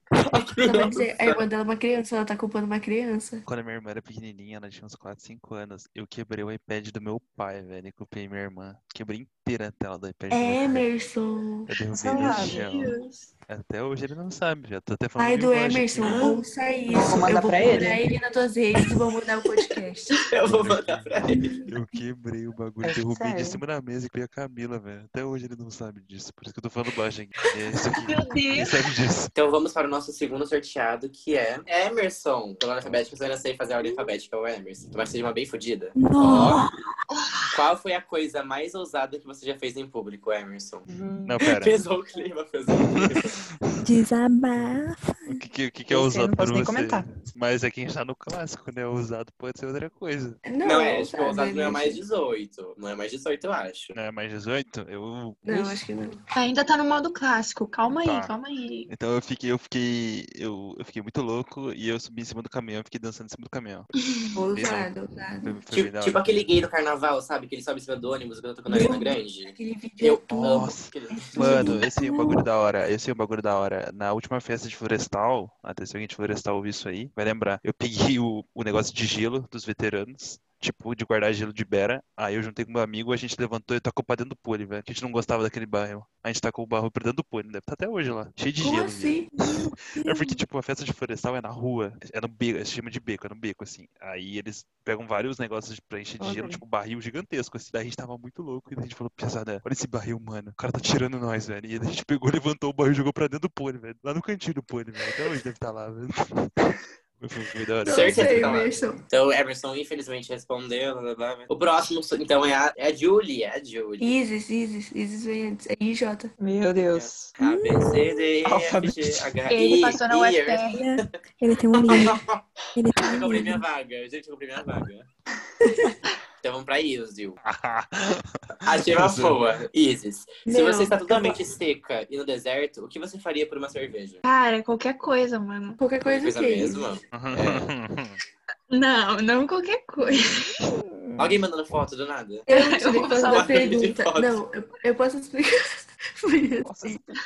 Não, vai dizer, a irmã dela é uma criança, ela tá culpando uma criança. Quando a minha irmã era pequenininha, ela tinha uns 4, 5 anos. Eu quebrei o iPad do meu pai, velho. E culpei minha irmã. Quebrei inteira a tela do iPad. do meu pai. Emerson. Eu derrubei Meu no É, Deus. chão. Até hoje ele não sabe, já tô até falando. Pai de do imagem. Emerson, ouça isso. Vou mandar eu vou pra procurar ele. ele nas tuas redes e vou mandar o podcast. Eu vou mandar pra ele. Eu quebrei o bagulho, É derrubei de sério? cima da mesa e peguei a Camila, velho. Até hoje ele não sabe disso, por isso que eu tô falando baixo aqui. É isso aqui. Meu Ele Deus. sabe disso. Então vamos para o nosso segundo sorteado, que é Emerson. Pela ordem alfabética, eu não sei fazer a ordem alfabética, é o Emerson. Tomara que seja uma bem fodida. Nossa, Qual foi a coisa mais ousada que você já fez em público, Emerson? Não, pera. Pesou o clima, pesou o clima. desabafa. O que, que, o que que Esse é eu não usado pra posso nem você? comentar. Mas é quem está no clássico, né? Usado pode ser outra coisa. Não, Não, é, tipo, sabe, ousado não é mais Emerson? 18. Não é mais 18, eu acho. Não é mais 18? Eu. Não, acho que não. Ainda tá no modo clássico. Calma aí, Tá. calma aí. Então eu fiquei, eu fiquei. Eu, eu fiquei muito louco e eu subi em cima do caminhão, fiquei dançando em cima do caminhão. Ousado, ousado. Foi- foi bem Tipo, da tipo hora. aquele gay do carnaval, sabe? Que ele sobe em cima do ônibus quando eu tô com a Não. Arena Grande. Aquele vídeo. Eu amo Nossa. aquele. Mano, eu sei um bagulho da hora, eu sei um bagulho da hora. Na última festa de Florestal, até se alguém de Florestal ouvir isso aí, vai lembrar. Eu peguei o, o negócio de gelo dos veteranos tipo, de guardar gelo de Bera. Aí eu juntei com meu amigo, a gente levantou e tacou pra dentro do pole, velho. que A gente não gostava daquele barril. A gente tacou o barril pra dentro do pole, deve estar até hoje lá. Cheio de Como gelo. assim? É porque, tipo, a festa de florestal é na rua, é no beco, se chama de beco, é no beco, assim. Aí eles pegam vários negócios pra encher de Olha gelo, aí. tipo, barril gigantesco, assim. Daí a gente tava muito louco e daí a gente falou, pesada, olha esse barril, mano, o cara tá tirando nós, velho. E daí a gente pegou, levantou o barril e jogou pra dentro do pônei, velho. Lá no cantinho do pônei, velho. Até hoje deve estar lá, velho. Foi- Foi foi da hora. Não Certeza sei, que tá lá. Emerson. Então, Emerson, infelizmente, respondeu. blá, blá, blá. O próximo, então, é a, é a Julie. É a Julie. Isis, Isis, Isis vem antes. É IJ. Meu Deus. A, B, C, D, E, F, Alfabeto. G, H, Ele I, passou na I, UFR. Ele tem um livro. Ele tem Eu um comprei minha livro. vaga. Gente, eu comprei minha vaga. Então vamos pra Isil. Achei uma Isil. boa. Isis, se Não, você está totalmente seca e no deserto, o que você faria por uma cerveja? Cara, qualquer coisa, mano. Qualquer coisa, Coisa que mesmo. É. Não, não qualquer coisa. Hum. Alguém mandando foto do nada? Eu não tive Eu que vou fazer falar a um vídeo de pergunta. foto. Não, eu, eu posso explicar. Foi assim.